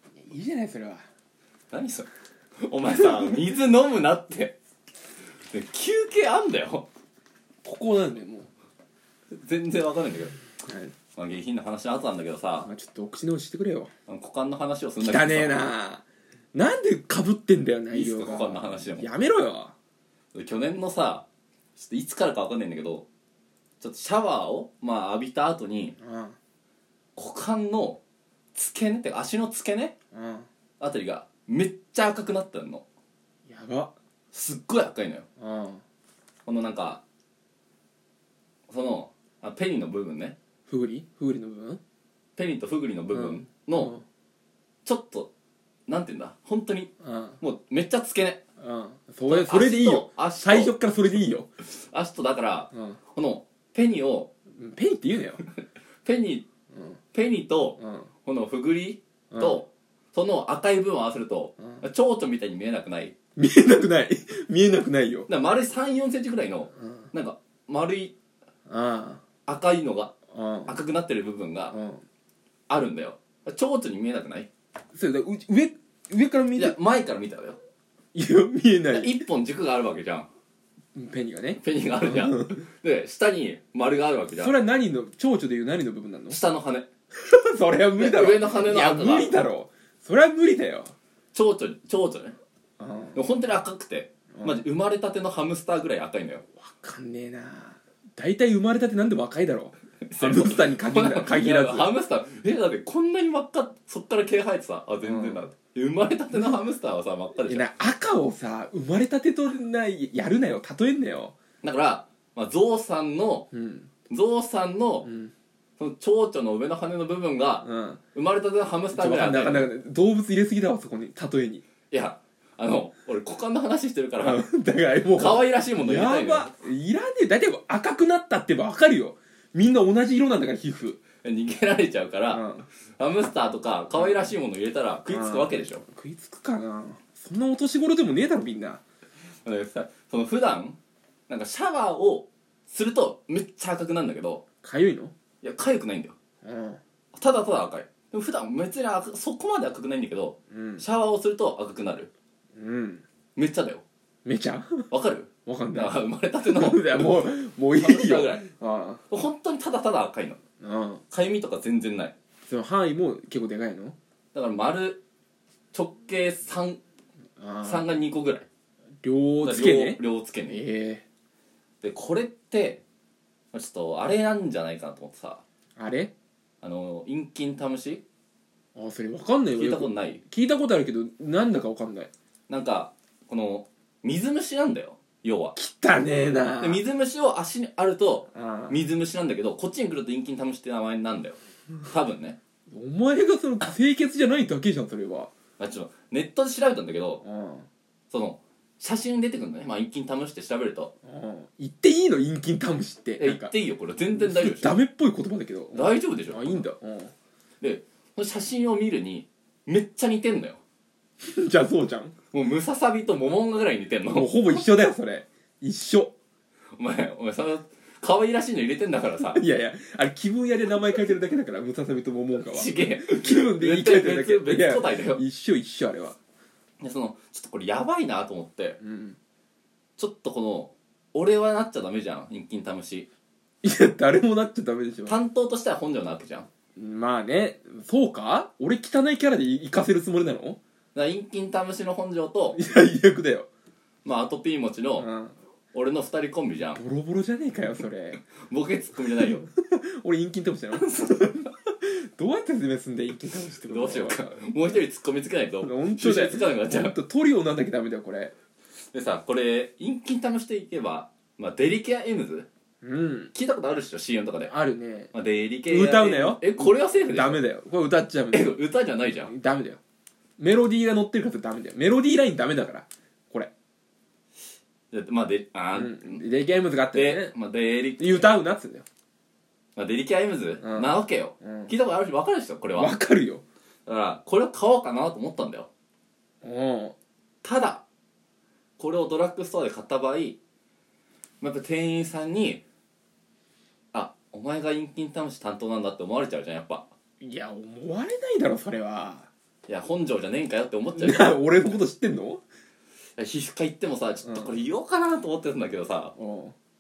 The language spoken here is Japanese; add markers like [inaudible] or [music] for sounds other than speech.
いいじゃないそれは何それお前さ水飲むなってで休憩あんだよここなんだよもう、全然わかんないんだけど、はいまあ、下品な話の後なんだけどさまあ、ちょっとお口直ししてくれよ股間の話をするんだけど汚ねえななんでかぶってんだよ内容いいっすがか股間の話でもやめろよ去年のさちょっといつからかわかんないんだけどちょっとシャワーを、まあ、浴びた後にうん股間の付け根ってか足の付け根うんあたりがめっちゃ赤くなったのやばすっごい赤いのようんこのなんかそのあペニの部分ねふぐりふぐりの部分ペニとフグリの部分うのんちょっと、なんていうんだ本当にうんもうめっちゃ付け根うんそれそれでいいよ足と最初っからそれでいいよ、足とだからうん、このペニをペイって言うなよ、ペニペニと [laughs] うんこのフグリうん、と、その赤い部分を合わせると、う蝶々みたいに見えなくない見えなくない見えなくないよ、だから丸い3 4センチぐらいのうん、なんか丸いあ赤いのがあうん赤くなってる部分がうんあるんだよ蝶々に見えなくないそうだう上上から見いてや前から見たらよいや見えない一本軸があるわけじゃんペニがねペニがあるじゃんで下に丸があるわけじゃそんれは何の蝶々でいう何の部分なの下の羽 [laughs] それは無理だろ上の羽のいや赤が無理だろそれは無理だよ蝶々蝶々ねうんわでも本当に赤くてうんマジ生まれたてのハムスターぐらい赤いのよかんねえな大体生まれたてなんで若いだ [laughs] ろハムスターに限ら限ら [laughs] ずいやハムスターえだってこんなに真っ赤そっから毛生えてさあ全然だ、生まれたてのハムスターはさ真っ赤で [laughs] いしやょな赤をさ生まれたてとなやるなよ例えんなよだから、まあ、ゾウさんのうんゾウさんのうんその蝶々の上の羽の部分がうん生まれたてのハムスちょタっーとぐわらかいんない赤わいかんない動物入れすぎだわそこに例え [laughs] にいやあの俺股間の話してるかだらからもう可愛らしいもの入れたやいのよばいらねえ大体赤くなったってば分かるよみんな同じ色なんだから皮膚逃げられちゃうから、うんハムスターとか可愛らしいもの入れたら食いつくわけでしょ、食いつくかなそんなお年頃でもねえだろみんなだからさその普段なんかシャワーをするとめっちゃ赤くなるんだけどかゆいのいや痒くないんだようんただただ赤いでも普段別に赤そこまで赤くないんだけどうんシャワーをすると赤くなるうんめっちゃだよめちゃわかるわかんだないから生まれたてのいやもうもういいよぐらいあ本当にただただ赤いのあうんかゆみとか全然ないその範囲も結構でかいのだから丸直径 3, ああ3が2個ぐらい両付けね両両付け根えでこれってちょっとあれなんじゃないかなと思ってさえあれあの陰菌試しあそれわかんないよ聞いたことない聞いたことあるけどなんだかわかんないなんかこの水虫なんだよ要は汚ねえなで水虫を足にあるとああ水虫なんだけどこっちに来ると陰菌試しって名前なんだよ多分ね、お前がその清潔じゃないだけじゃんそれはまあ、ちょっとネットで調べたんだけどうんその写真出てくるんだね、まあ、陰菌試して調べるとうん言っていいの陰菌タムシってえなん言かっていいよこれ全然大丈夫でしダょメっぽい言葉だけど大丈夫でしょあいいんだ、でこの写真を見るにめっちゃ似てんのよじゃあそうじゃんもうムササビとモモンガぐらい似てんのもうほぼ一緒だよそれ一緒お前お前その可愛らしいの入れてんだからさ [laughs] いやいやあれ気分屋で名前書いてるだけだからムササビとモモンガはちげえ [laughs] 気分 [laughs] で言い換えてるだけ別別別個体だよいや一緒一緒あれはでそのちょっとこれやばいなと思ってうんちょっとこの俺はなっちゃダメじゃん陰菌試しいや誰もなっちゃダメでしょ担当としては本庄なわけじゃんだかまあねそうか俺汚いキャラで行かせるつもりなのら陰菌試しの本庄とい、や最悪だよ、まあ、アトピー持ちうのん、俺の二人コンビじゃんボロボロじゃねえかよそれボケツッコミじゃないよ俺陰菌タムシ [laughs] だろどうやって説明すんだよ陰菌タムシってことどうしようかもう一人ツッコミつけないと本当だよつかなくなっちゃほんうとトリオなんなきゃダメだよこれでさこれ陰菌試していけば、まあ、デリケアエムズうん聞いたことあるっしょ CM とかで、あるねまあ、デリケアエムズ歌うなよえこれはセーフでしょダメだよこれ歌っちゃダメだえよ歌じゃないじゃんダメだよメロディーが乗ってるからダメだよメロディーラインダメだからこれ、だってまあであうー、ん、でゲームズがあってでね、まあ、デリ歌うなっつうんだよまあ、デリケアエムズ、うんなわけよ、うん聞いたことあるし分かるでしょこれはわかるよだからこれを買おうかなと思ったんだようんただこれをドラッグストアで買った場合まあやっぱ店員さんに「あお前が陰菌試し担当なんだ」って思われちゃうじゃんやっぱいや思われないだろそれはいや本庄じゃねえんかよって思っちゃうよいな [laughs] 俺のこと知ってんのや [laughs] 皮膚科行ってもさちょっとこれ言おうかなと思ってたんだけどさ、う